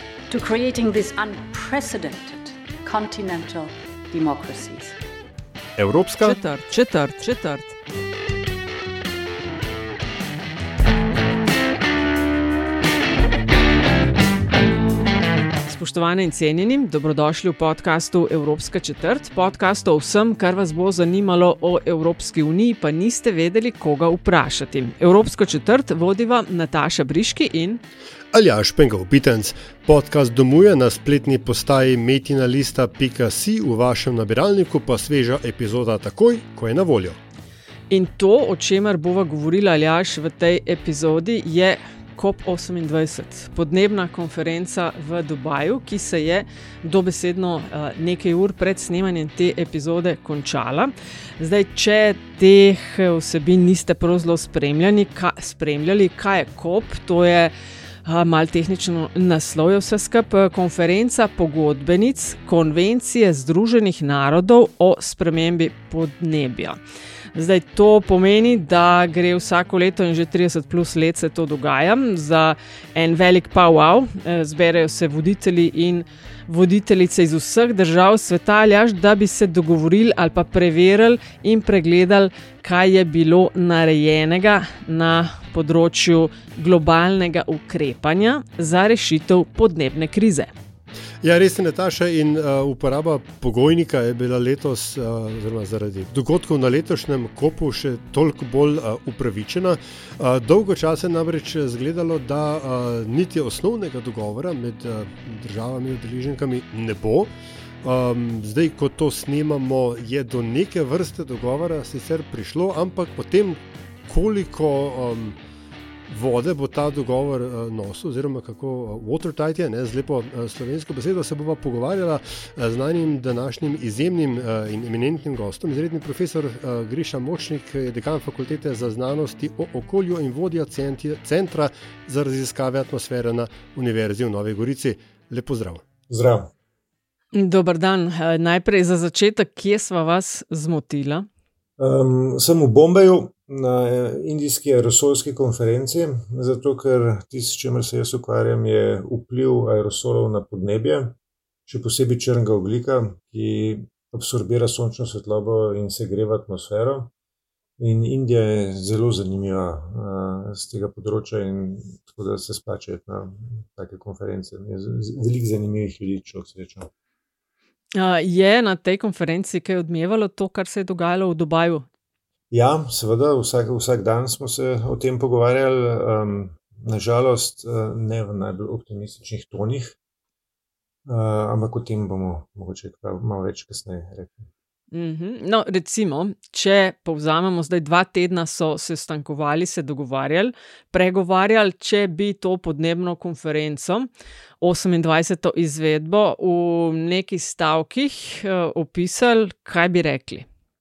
to creating these unprecedented continental democracies. Європейська четверть, четверть, четверть. Spoštovane in cenjeni, dobrodošli v podkastu Evropska četrt, podcast o vsem, kar vas bo zanimalo o Evropski uniji, pa niste vedeli, koga vprašati. Evropsko četrt vodiva Nataša Briški in Aljaš Pengov Bitenc. Podcast domuje na spletni postaji metinalista.si, v vašem nabiralniku pa sveža epizoda takoj, ko je na voljo. In to, o čemer bova govorila Aljaš v tej epizodi, je COP28, podnebna konferenca v Dubaju, ki se je dobesedno eh, nekaj ur pred snemanjem te epizode končala. Zdaj, če teh eh, vsebin niste prav zelo spremljali, kaj, spremljali, kaj je COP, to je. Mal tehnično naslov je vse skupaj konferenca pogodbenic Konvencije Združenih narodov o spremembi podnebja. Zdaj to pomeni, da gre vsako leto in že 30 plus let se to dogaja za en velik pow-wow, zberejo se voditelji in voditeljice iz vseh držav sveta, aljaš, da bi se dogovorili ali pa preverili in pregledali, kaj je bilo narejenega na področju globalnega ukrepanja za rešitev podnebne krize. Ja, res je, Nataša, in uh, uporaba pogojnika je bila letos, uh, zaradi dogodkov na letošnjem kopu, še toliko bolj uh, upravičena. Uh, dolgo časa je namreč zgledalo, da uh, niti osnovnega dogovora med uh, državami in udeleženkami ne bo. Um, zdaj, ko to snemamo, je do neke vrste dogovora sicer prišlo, ampak o tem, koliko. Um, vode bo ta dogovor uh, nosil, oziroma kako uh, watertight je, ne, z lepo uh, slovensko besedo, se bomo pogovarjali uh, z najnim današnjim izjemnim in eminentnim gostom, izredni profesor Griša Močnik, je dekan fakultete za znanosti o okolju in vodja centra za raziskave atmosfere na Univerzi v Novi Gorici. Lepo zdrav. Zdrav. Dobar dan. Najprej za začetek, kje smo vas zmotila? Um, sem v Bombeju na indijski aerosolski konferenci, zato ker tisto, s čimer se jaz ukvarjam, je vpliv aerosolov na podnebje, še posebej črnega oglika, ki absorbira sončno svetlobo in se greva atmosfero. In Indija je zelo zanimiva uh, z tega področja, in tako da se splačajo na take konference. Veliko zanimivih ljudi, če srečam. Uh, je na tej konferenci kaj odmevalo to, kar se je dogajalo v Dubaju? Ja, seveda, vsak, vsak dan smo se o tem pogovarjali, um, nažalost, ne v najbolj optimističnih tonih, uh, ampak o tem bomo mogoče malo več kasneje rekli. Mm -hmm. no, recimo, če povzamemo, zdaj dva tedna so se stankovali, se dogovarjali, pregovarjali, če bi to podnebno konferenco, 28. izvedbo, v nekih stavkih uh, opisali, kaj bi rekli.